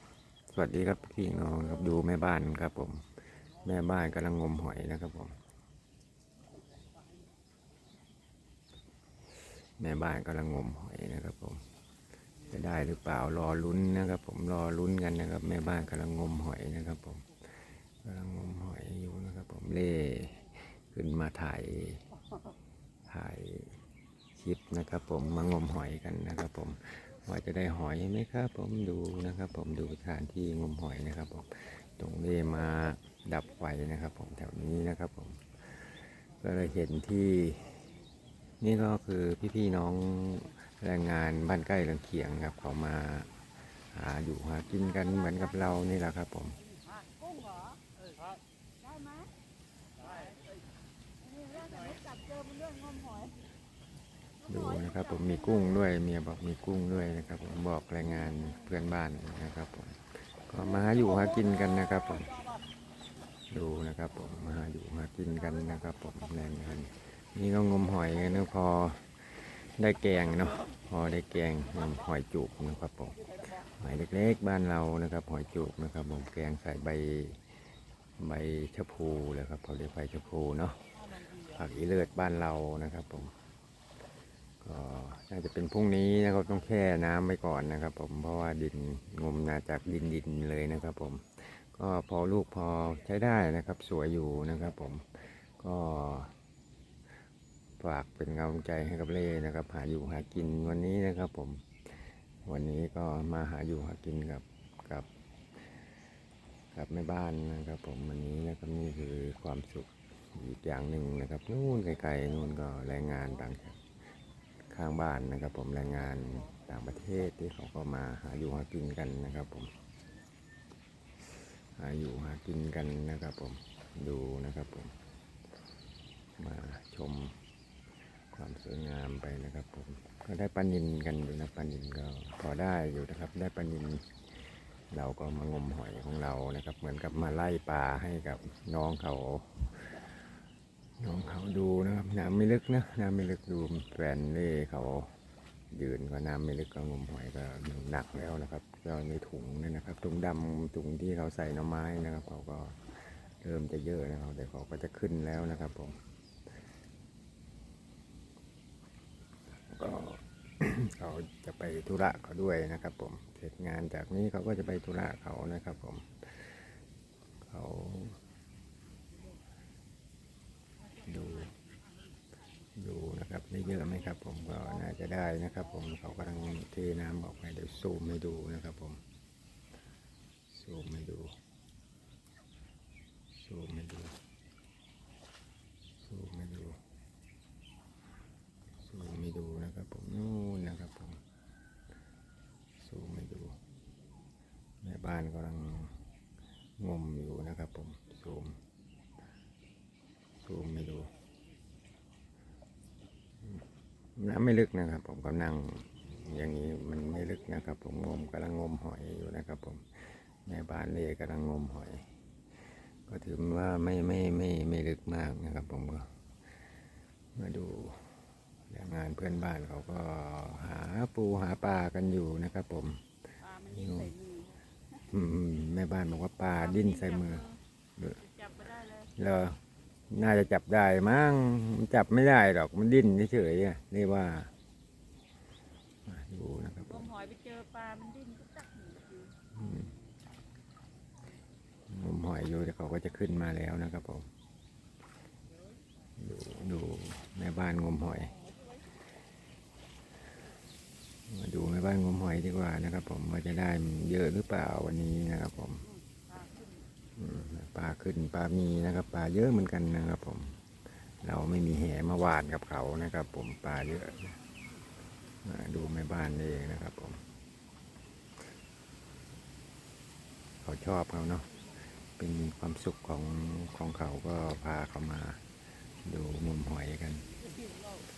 สวัสดีครับพี่น้องครับดูแม่บ้านครับผม แม่บ้านกำลังงมหอยนะครับผม แม่บ้านกำลังงมหอยนะครับผม จะได้หรือเปล่ารอลุ้นนะครับ ผมรอลุ้นกันนะครับ แม่บ้านกำลังงมหอยนะครับ ผมกำลังงมหอยอยู่นะครับ ผมเล่ขึ้นมาถ่ายถ่ายคลิปนะครับ ผมมางมหอยกันนะครับ ผม ว่าจะได้หอยไหมครับ ผมดูนะครับ ผมดูสถานที่งมหอยนะครับผมตรงนี้มาดับไฟนะครับ ผมแถวนี้นะครับผมก็เลยเห็นที่ นี่ก็คือพี่ๆน้องแรงงานบ้านใกล้เรือนเคียงครับเขามาหาอยู่หากินกันเหมือนกับเรานี่แหละครับ ผมกุ้งเหรอได้ไม่จับเจอเป็นเรื่องงมหอย ดูนะครับผมมีกุ้งด้วยเมียบอกมีกุ้งด้วยนะครับผมบอกแรงงานเพื่อนบ้านนะครับผมก็มาหาอยู่หากินกันนะครับผมดูนะครับผมมาหาอยู่หากินกันนะครับผมแรงงานนี่ก็งมหอยกันนะพอได้แกงเนาะพอได้แกงงมหอยจูบนะครับผมหอยเล็กๆบ้านเรานะครับ หอยจูบนะครับผมแกงใส่ใบใบชะพูเลยครับเขาเรียกใบชะพูเนาะผักอีเลือดบ้านเรานะครับผม ก็น่าจะเป็นพรุ่งนี้นะครับต้องแช่น้ำไว้ก่อนนะครับ ผมเพราะว่าดินงมมาจากดินดินเลยนะครับ ผม ก็พอลูกพอใช้ได้นะครับ สวยอยู่นะครับ ผมก็ฝากเป็นกำลังใจให้กับเล่นะครับ หาอยู่หากินวันนี้นะครับ ผม วันนี้ก็มาหาอยู่หากินกับกับกับแม่บ้านนะครับ ผมวันนี้นะครับนี่คือความสุขอีกอย่างหนึ่งนะครับนู่นไกลๆนู่นก็แรงงานต่างชาติ ข้างบ้านนะครับ ผมแรงงานต่างประเทศที่เขาก็มาหาอยู่หากินกันนะครับ ผม หาอยู่หากินกันนะครับ ผมดูนะครับ ผม มาชมความสวยงามไปนะครับ ผมก็ได้ปลานินกันอยู่นะปลานินก็พอได้อยู่นะครับ ได้ปลานินเราก็มางมหอยของเรานะครับ เหมือนกับมาไล่ปลาให้กับน้องเขา น้องเขาดูนะครับน้ำไม่ลึกนะน้ำไม่ลึกดูแฟนเล่เขายืนก็น้ำไม่ลึกก็งมหอยก็หนักแล้วนะครับก็ในถุงนี่นะครับถุงดำถุงที่เขาใส่หน่อไม้นะครับ เขาก็เริ่มจะเยอะนะครับแต่เขาก็จะขึ้นแล้วนะครับผมก็เขาจะไปธุระเขาด้วยนะครับ ผมเสร็จงานจากนี้เขาก็จะไปธุระเขานะครับ ผมเขา ดูดู นะครับได้เยอไหมครับ ผมก็น่าจะได้นะครับ ผมเขากำลังเทน้ำออกไปเดี๋ยวซูมให้ดูนะครับ ผมซูมให้ดูซูมให้ดูซูมให้ดูซูมให้ดูนะครับ ผมนู่นนะครับผมซูมให้ดูแม่บ้านกำลังงมอยู่นะครับ ผมซูมซูมให้ดู น้ำไม่ลึกนะครับ ผมก็นั่งอย่างนี้มันไม่ลึกนะครับ ผมงมกำลังงมหอยอยู่นะครับ ผมแม่บ้านเล่กำลังงมหอย ก็ถือว่าไม่ไม่ไม่ไม่ลึกมากนะครับ ผมก็มาดูแรงงานเพื่อนบ้านเขาก็หาปูหาปลากันอยู่นะครับ ผมปลามันดิ้นใส่มืออืมแม่บ้านบอกว่าปลาดิ้นใส่มือจับไม่ได้เลยแล้ว น่าจะจับได้มั้งมันจับไม่ได้หรอกมันดิ้นเฉยๆอะเรียกว่ามาดูนะครับผงมมหอยไปเจอปลา มันดิ้นก็จักหนีอยู่อืมงมหอยอยู่แต่เขาก็จะขึ้นมาแล้วนะครับผมดูดูแม่บ้านงมหอย มาดูแม่บ้านงมหอยดีกว่านะครับ ผมว่าจะได้เยอะหรือเปล่าวันนี้นะครับผมปลาขึ้นอืม ปลาขึ้นปลามีนะครับ ปลาเยอะเหมือนกันนะครับผม เราไม่มีแหมาหวานกับเขานะครับ ผมปลาเยอะดูแม่บ้านเองนะครับผม เขาชอบเขาเนาะเป็นความสุขของของเขาก็พาเขามา ดูมุมหอยกัน